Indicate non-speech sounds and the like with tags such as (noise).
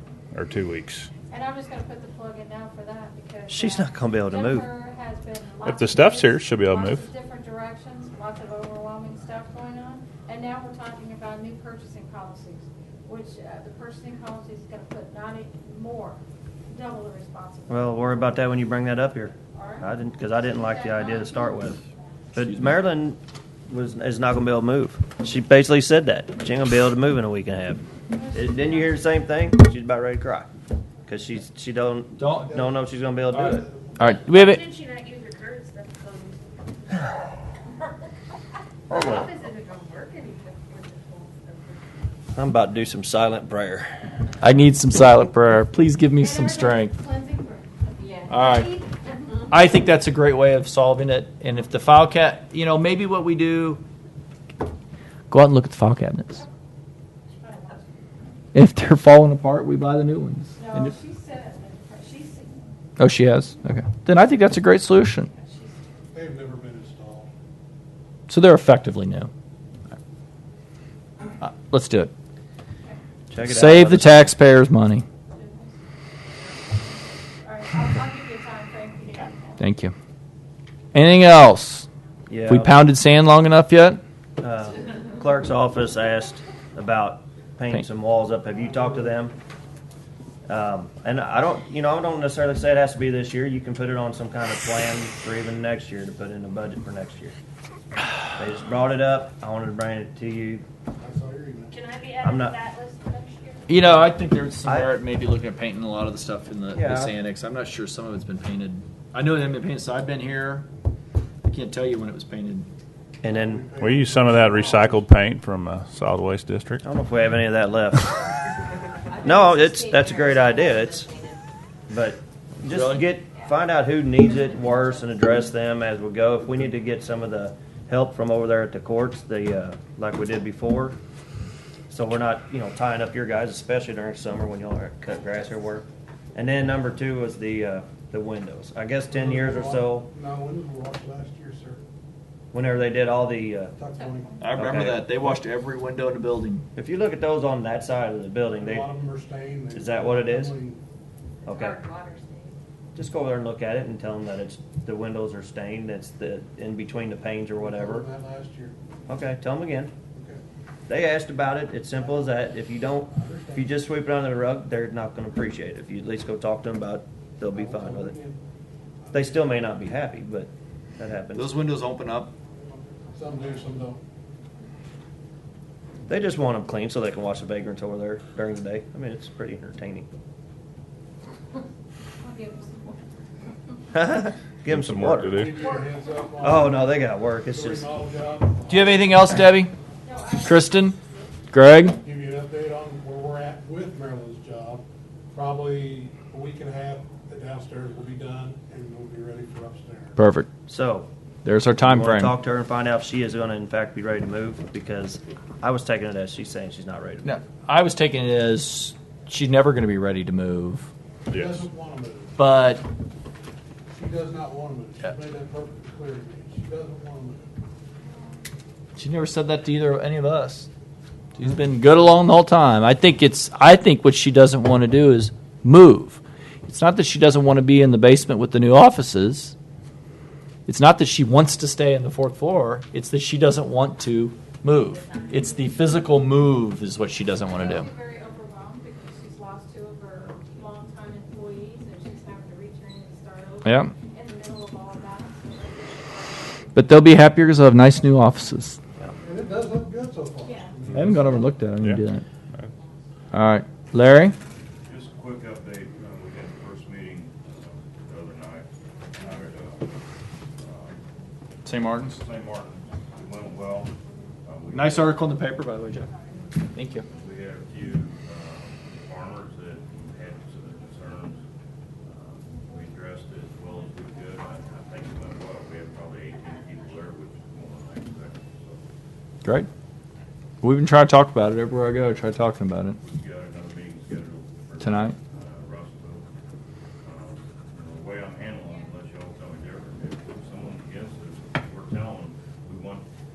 or two weeks. And I'm just gonna put the plug in now for that because. She's uh, not gonna be able to move. Denver has been If lots the of stuff's here, news, she'll be able to lots of move. Different directions, lots of overwhelming stuff going on, and now we're talking about new purchasing policies, which, uh, the purchasing policy is gonna put not a- more, double the responsibility. Well, worry about that when you bring that up here. All right. I didn't, because I didn't like the idea to start with. But Marilyn was, is not gonna be able to move. She basically said that. She ain't gonna be able to move in a week and a half. Didn't you hear the same thing? She's about ready to cry. Because she's, she don't, Don't- don't know if she's gonna be able to do it. All right, do we have it. Did she not use her curds? That's so. Hold on. Office isn't gonna work anymore with the whole stuff. I'm about to do some silent prayer. I need some silent prayer. Please give me some Everybody's strength. cleansing breath. Yeah. All right. I think that's a great way of solving it. And if the file cat, you know, maybe what we do, go out and look at the file cabinets. If they're falling apart, we buy the new ones. And No, if, she said, that- she, said- oh, she has. Okay. Then I think that's a great solution. she said. They've never been installed. So they're effectively new. Uh, let's do it. Check it out. Save the taxpayers' money. All right, I'll, I'll give you a time frame for you. Thank you. Anything else? Yeah. We pounded sand long enough yet? uh, Clerk's office asked about painting Paint. some walls up. Have you talked to them? Um, and I don't, you know, I don't necessarily say it has to be this year. You can put it on some kind of plan for even next year to put in the budget for next year. They just brought it up. I wanted to bring it to you. I saw your email. Can I be I'm added to not- that list for next year? You know, I think there's some I- merit maybe looking at painting a lot of the stuff in the, Yeah. this annex. I'm not sure some of it's been painted. I know it hasn't been painted, so I've been here. I can't tell you when it was painted. And then We use some of that recycled paint from uh, solid waste district. I don't know if we have any of that left. no, it's that's a great idea. It's, but just Really? get find out who needs it worse and address them as we go. If we need to get some of the help from over there at the courts, the uh, like we did before, so we're not you know tying up your guys, especially during summer when y'all are cut grass or work. And then number two was the uh, the windows. I guess ten years or so, No, when was the last- last year, sir? whenever they did all the. Uh, Talk to me. I remember Okay. that. They washed every window in the building. if you look at those on that side of the A building, they lot of them are stained. They- Is that what it is? okay. Hard water stains. Just go over there and look at it and tell them that it's, the windows are stained, it's the, in between the panes or whatever. That last year. Okay, tell them again. Okay. They asked about it, it's simple as that. If you don't, if you just sweep it under the rug, they're not gonna appreciate it. If you at least go talk to them about it, they'll be fine with it. They still may not be happy, but that Those happens. windows open up. Some do, some don't. They just want them clean so they can watch the vagrants over there during the day. I mean, it's pretty entertaining. (laughs) I'll give them some more. Give them some water. to do. Give you a heads up on Oh, no, they got work, it's the just, remodel job. Do you have anything else, Debbie? No, I- Kristen? Greg? Give you an update on where we're at with Maryland's job. Probably a week and a half, the downstairs will be done and we'll be ready for upstairs. Perfect. so, There's our I'm time going to frame. talk to her and find out if she is going to, in fact, be ready to move because I was taking it as she's saying she's not ready to move. No, I was taking it as she's never going to be ready to move, She Yes. doesn't want to move. but She does not want to move. She Yeah. made that perfectly clear to me. She doesn't want to move. She never said that to either any of us. She's been good along the whole time. I think it's. I think what she doesn't want to do is move. It's not that she doesn't want to be in the basement with the new offices. It's not that she wants to stay in the fourth floor. It's that she doesn't want to move. It's the physical move is what she doesn't want to She's do. Very overwhelmed because she's lost two of her longtime employees and she's having to retrain and start over. Yeah. In the middle of all of that. so- But they'll be happier because they'll have nice new offices. And it does look good so far. Yeah. I haven't gone over and looked at them. Yeah. do that. All right, Larry. Just a quick update, uh, we had the first meeting uh, the other night, out at, uh, uh, St. Martin's. St. Martin, it went well. Uh, we- Nice article in the paper, by the way, Jeff. Thank you. We had a few uh, farmers that had some concerns. Uh, We addressed it as well as we could. I I think it went well. We had probably 18 people there, which is more than I expected, so Great. We've been trying to talk about it everywhere I go. Try talking about it we got another meeting scheduled. for- uh, tonight.